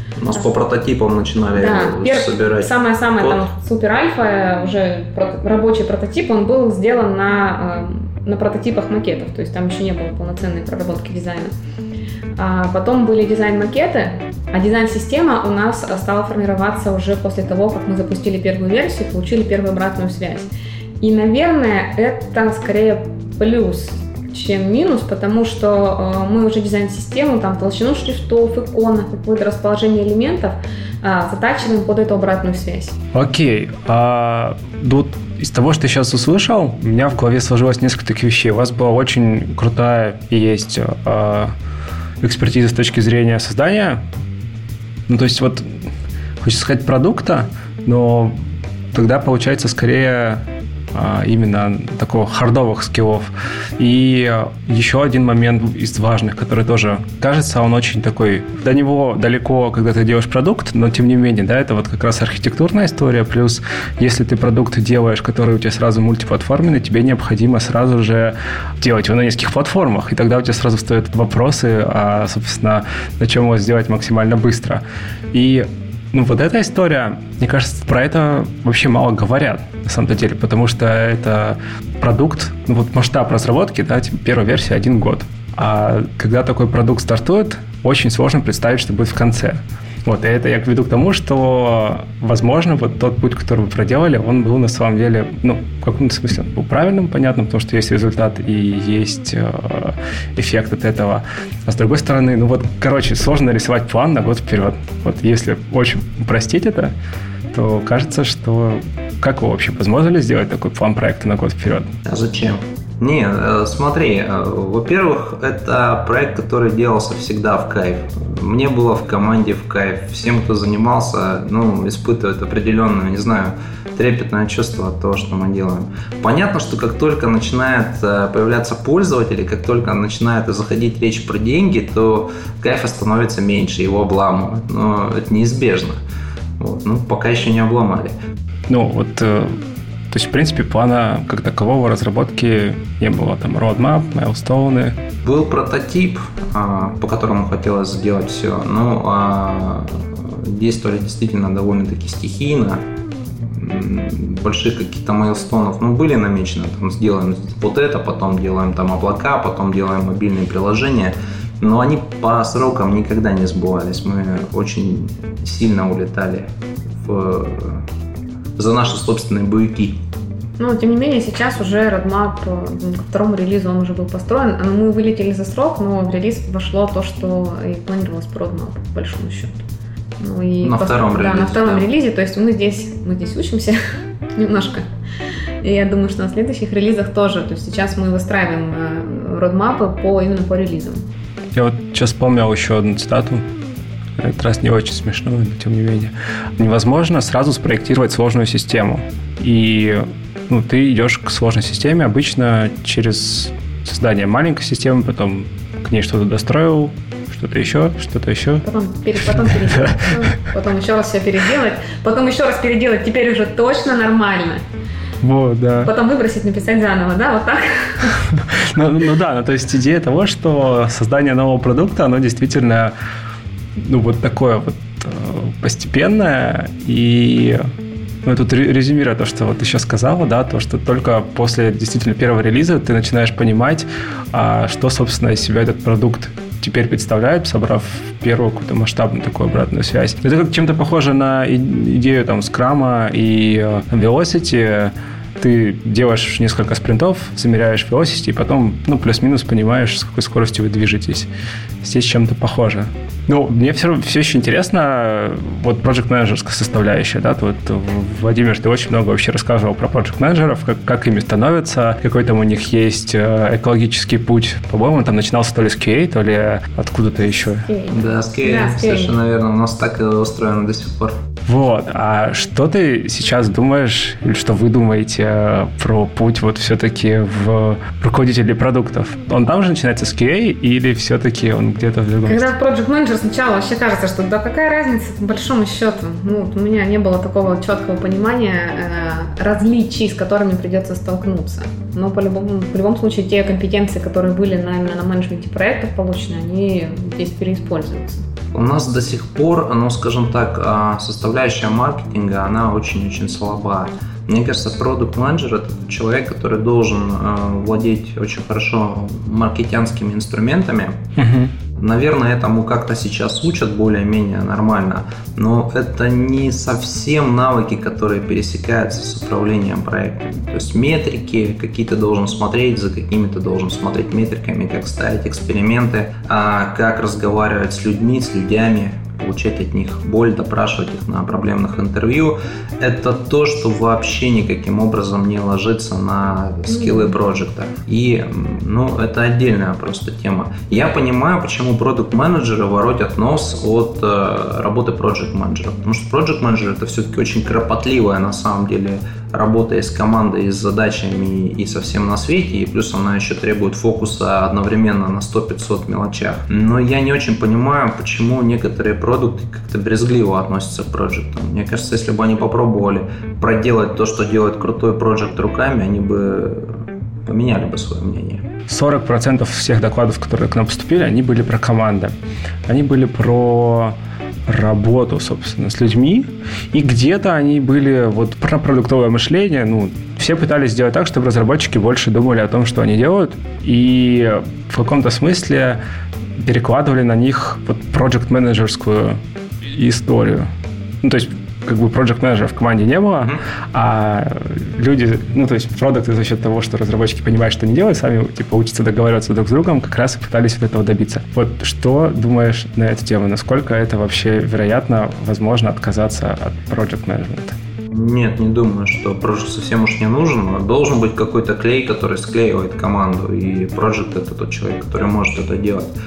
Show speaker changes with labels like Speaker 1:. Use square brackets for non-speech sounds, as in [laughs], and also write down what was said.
Speaker 1: у нас по прототипам начинали да, собирать.
Speaker 2: Самое-самое там супер альфа, уже рабочий прототип, он был сделан на, э, на прототипах макетов, то есть там еще не было полноценной проработки дизайна. А потом были дизайн-макеты, а дизайн-система у нас стала формироваться уже после того, как мы запустили первую версию, получили первую обратную связь. И, наверное, это скорее плюс чем минус, потому что э, мы уже дизайн-систему, там толщину шрифтов, иконок, какое-то расположение элементов э, затачиваем под эту обратную связь.
Speaker 3: Окей. А тут из того, что я сейчас услышал, у меня в голове сложилось несколько таких вещей. У вас была очень крутая и есть э, экспертиза с точки зрения создания. Ну, то есть вот хочется сказать продукта, но тогда получается скорее именно такого хардовых скиллов. И еще один момент из важных, который тоже кажется, он очень такой, до него далеко, когда ты делаешь продукт, но тем не менее, да, это вот как раз архитектурная история, плюс если ты продукт делаешь, который у тебя сразу мультиплатформенный, тебе необходимо сразу же делать его на нескольких платформах, и тогда у тебя сразу встают вопросы, а, собственно, на чем его сделать максимально быстро. И ну, вот эта история, мне кажется, про это вообще мало говорят, на самом деле, потому что это продукт, ну, вот масштаб разработки, да, типа первая версия один год. А когда такой продукт стартует, очень сложно представить, что будет в конце. Вот, и это я веду к тому, что, возможно, вот тот путь, который вы проделали, он был на самом деле, ну, в каком-то смысле был правильным, понятным, потому что есть результат и есть э, эффект от этого. А с другой стороны, ну вот, короче, сложно нарисовать план на год вперед. Вот если очень упростить это, то кажется, что как вы вообще, возможно ли сделать такой план проекта на год вперед?
Speaker 1: А зачем? Не, э, смотри, э, во-первых, это проект, который делался всегда в кайф. Мне было в команде в кайф. Всем, кто занимался, ну, испытывает определенное, не знаю, трепетное чувство от того, что мы делаем. Понятно, что как только начинает э, появляться пользователи, как только начинает заходить речь про деньги, то кайфа становится меньше, его обламывают. Но это неизбежно. Вот. Ну, пока еще не обломали.
Speaker 3: Ну, вот то есть, в принципе, плана как такового разработки не было. Там roadmap, майлстоуны.
Speaker 1: Был прототип, а, по которому хотелось сделать все. Но а, действовали действительно довольно-таки стихийно. Больших каких-то майлстонов, ну, были намечены. Там сделаем вот это, потом делаем там облака, потом делаем мобильные приложения. Но они по срокам никогда не сбывались. Мы очень сильно улетали в за наши собственные боевики.
Speaker 2: Но, тем не менее, сейчас уже родмап э, ко второму релизу он уже был построен. Мы вылетели за срок, но в релиз вошло то, что и планировалось по родмапу, по большому счету.
Speaker 1: Ну, и на по, втором да,
Speaker 2: релизе. на втором да. релизе, то есть мы здесь, мы здесь учимся [laughs] немножко. И я думаю, что на следующих релизах тоже. То есть сейчас мы выстраиваем э, родмапы по, именно по релизам.
Speaker 3: Я вот сейчас вспомнил еще одну цитату этот раз не очень смешно, но тем не менее. Невозможно сразу спроектировать сложную систему. И ну, ты идешь к сложной системе обычно через создание маленькой системы, потом к ней что-то достроил, что-то еще, что-то еще.
Speaker 2: Потом, пере, потом переделать, [laughs] потом еще раз все переделать, потом еще раз переделать, теперь уже точно нормально.
Speaker 3: Вот, да.
Speaker 2: Потом выбросить, написать заново, да, вот так? [laughs]
Speaker 3: ну, ну да, ну то есть идея того, что создание нового продукта, оно действительно ну, вот такое вот э, постепенное, и Ну, тут резюмируя то, что вот ты сейчас сказала, да, то, что только после действительно первого релиза ты начинаешь понимать, а, что, собственно, из себя этот продукт теперь представляет, собрав первую какую-то масштабную такую обратную связь. Это как чем-то похоже на идею там скрама и э, Velocity, ты делаешь несколько спринтов, замеряешь velocity, и потом, ну, плюс-минус понимаешь, с какой скоростью вы движетесь. Здесь чем-то похоже. Ну, мне все, все еще интересно, вот project менеджерская составляющая, да, вот, Владимир, ты очень много вообще рассказывал про project менеджеров, как, как ими становятся, какой там у них есть э, экологический путь. По-моему, там начинался то ли с QA, то ли откуда-то еще.
Speaker 1: Да, с QA, да, совершенно верно. У нас так устроено до сих пор.
Speaker 3: Вот. А что ты сейчас думаешь, или что вы думаете про путь вот все-таки в руководителей продуктов? Он там же начинается с QA или все-таки он где-то в другом
Speaker 2: Когда Project Manager сначала вообще кажется, что да какая разница, по большому счету. Ну, у меня не было такого четкого понимания э, различий, с которыми придется столкнуться. Но по любому, в любом случае те компетенции, которые были на, именно на менеджменте проектов получены, они здесь переиспользуются.
Speaker 1: У нас до сих пор, ну, скажем так, а, составляющая маркетинга, она очень-очень слаба. Мне кажется, продукт менеджер это человек, который должен э, владеть очень хорошо маркетянскими инструментами, uh-huh. Наверное, этому как-то сейчас учат более-менее нормально, но это не совсем навыки, которые пересекаются с управлением проектами. То есть метрики, какие ты должен смотреть, за какими ты должен смотреть метриками, как ставить эксперименты, а как разговаривать с людьми, с людьми, получать от них боль, допрашивать их на проблемных интервью. Это то, что вообще никаким образом не ложится на скиллы проекта. И, ну, это отдельная просто тема. Я понимаю, почему продукт менеджеры воротят нос от э, работы проект менеджера. Потому что проект менеджер это все-таки очень кропотливая на самом деле работая с командой, с задачами и совсем на свете, и плюс она еще требует фокуса одновременно на 100-500 мелочах. Но я не очень понимаю, почему некоторые продукты как-то брезгливо относятся к проектам. Мне кажется, если бы они попробовали проделать то, что делает крутой проект руками, они бы поменяли бы свое мнение.
Speaker 3: 40% всех докладов, которые к нам поступили, они были про команды. Они были про работу, собственно, с людьми. И где-то они были вот про продуктовое мышление. Ну, все пытались сделать так, чтобы разработчики больше думали о том, что они делают. И в каком-то смысле перекладывали на них вот project менеджерскую историю. Ну, то есть как бы project менеджера в команде не было, mm-hmm. а люди, ну, то есть продукты за счет того, что разработчики понимают, что они делают, сами, типа, учатся договариваться друг с другом, как раз и пытались вот этого добиться. Вот что думаешь на эту тему? Насколько это вообще вероятно, возможно, отказаться от project менеджмента?
Speaker 1: Нет, не думаю, что Project совсем уж не нужен. Должен быть какой-то клей, который склеивает команду, и Project это тот человек, который может это делать.